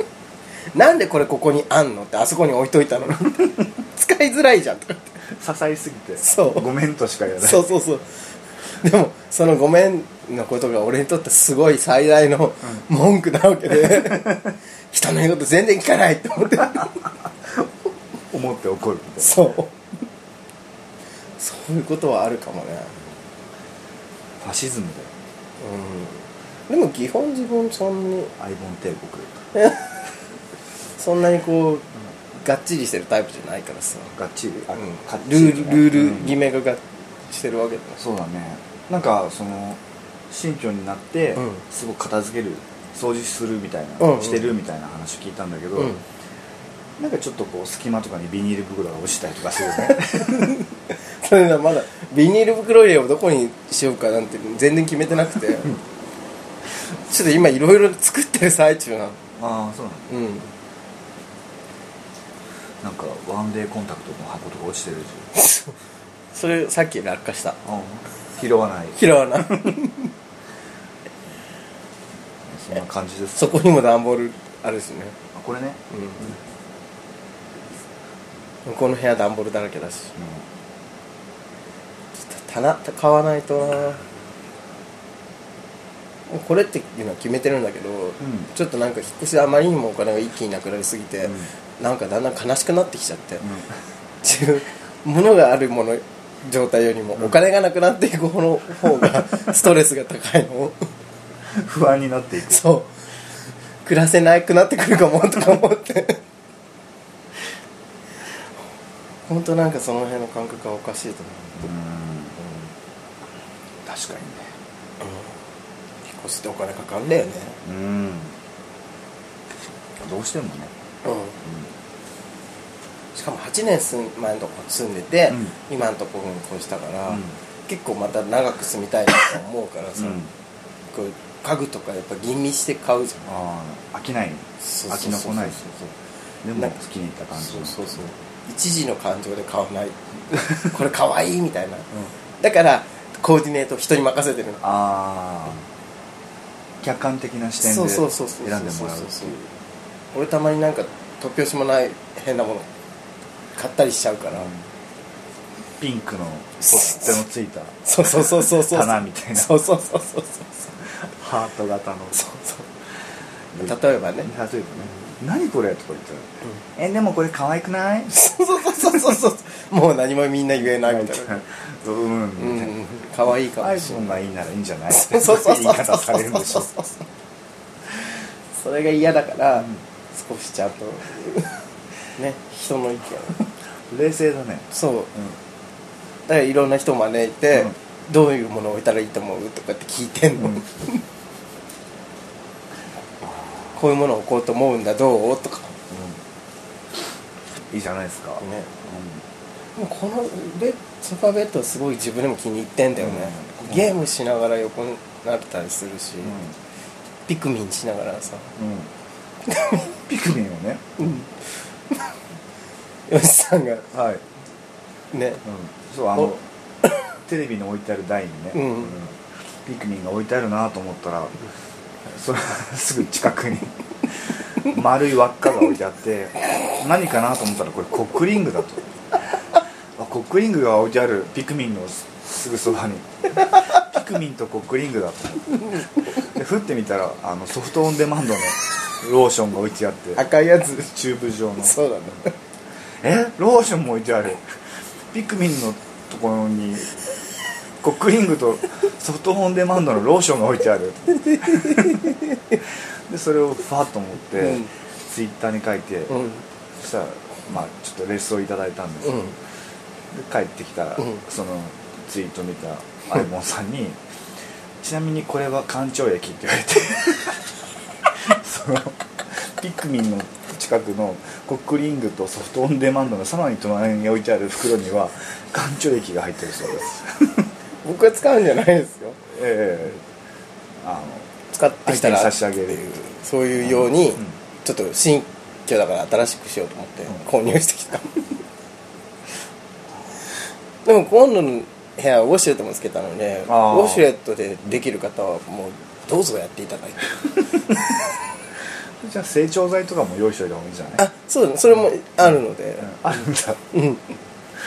なんでこれここにあんのってあそこに置いといたのに使いづらいじゃんとかって支えすぎてそうごめんとしか言わないそうそうそうでもその「ごめん」のことが俺にとってすごい最大の文句なわけで、 人の言うこと全然聞かないって思って思って怒るみたいそうそういうことはあるかもねなファシズムだようんでも基本自分そんにアイボン帝国そんなにこうがっちりしてるタイプじゃないからさ、がっちりうあんかっちルりールルールうん決めががっしてるわけだそうだねなんかその新居になって、うんすごく片付ける掃除するみたいうな、んうんしてるみたいな話聞いたんだけど、うんなんかちょっとこう隙間とかにビニール袋が落ちたりとかするよね それがまだビニール袋入れをどこにしようかなんて全然決めてな くてちょっと今いろいろ作ってる最中なのああそうなのうんなんかワンデーコンタクトの箱とか落ちてるしそれさっき落下した拾わない拾わない そんな感じですそこにも段ボールあるしねあこれね、向こうの部屋段ボールだらけだしう棚買わないとなもうこれっていうのは決めてるんだけど、んちょっとなんか引っ越しであまりにもお金が一気になくなりすぎて、うなんかだんだん悲しくなってきちゃって、ん 自分物があるもの状態よりもお金がなくなっていく方の方 がストレスが高いの不安になっていくそう暮らせなくなってくるかもとか思って本当なんかその辺の感覚はおかしいと思ううん確かにね引っ越しってお金かかんだよねうんどうしてもねうんうしかも8年住ん前のとこ住んでて、うん今のところに越したから、うん結構また長く住みたいなと思うからさ、うんこういう家具とかやっぱ吟味して買うじゃんああ飽きないそう飽きのこないそうでなもんか好きにいった感じそうのそうそう一時の感情で買わない これかわいいみたいなだからコーディネート人に任せてるのああ客観的な視点そうで選そんうそうそうでもらうってそうそうそういう俺たまになんか突拍子もない変なもの買ったりしちゃうから、ピンクの取っ手のついたそうそうそうそうそう棚みたいなそうそうそうそうそうハート型のそうそう例えばね例えばね「何これ?」とか言ったら「えでもこれ可愛くない?」そうそうそうそうそうそうもう何もみんな言えないみたいなうーんうみたいん可愛いかなもしれ iPhone ないがいいならいいんじゃないって そうそうそう言いそう方されるんでしょそうそうそれが嫌だから、うん少しちゃん とね人の意見冷静だねそううだからいろんな人を招いて、うんどういうものを置いたらいいと思うとかって聞いてんの、うん こういうものを置こうと思うんだどうとかんいいじゃないですかねもうこのベッソファーベッドはすごい自分でも気に入ってんだよね、うんゲームしながら横になったりするし、うんピクミンしながらさうんうんピクミンをね吉さんがはい、うん、ねそうあおの テレビに置いてある台にね、うんピクミンが置いてあるなと思ったらそれ すぐ近くに 丸い輪っかが置いてあって何かなと思ったらこれコックリングだとあコックリングが置いてあるピクミンのすすぐそばにピクミンとコックリングだと思ってでふってみたらあのソフトオンデマンドのローションが置いてあって赤いやつチューブ状のそうだねえローションも置いてあるピクミンのところにコックリングとソフトオンデマンドのローションが置いてあ るでそれをファッと思って、うんツイッターに書いて、うんそしたらまあちょっとレッスンをいただいたんですけうど、んで帰ってきたら、うんそのツイート見た相棒さんに「ちなみにこれは官庁駅」って言われて そのピクミンの近くのコックリングとソフトオンデマンドのさらに隣に置いてある袋には官庁駅が入ってるそうです 僕は使うんじゃないですよええあの使ってきたら相手に差し上げるそういうように、うんちょっと新居だから新しくしようと思ってうん購入してきた、でも今度の部屋はウォシュレットもつけたのでウあーォシュレットでできる方はもうどうぞやっていただいてじゃあ整腸剤とかも用意しといた方がいいんじゃないあそうだねそれもあるのでうんあるんだうん、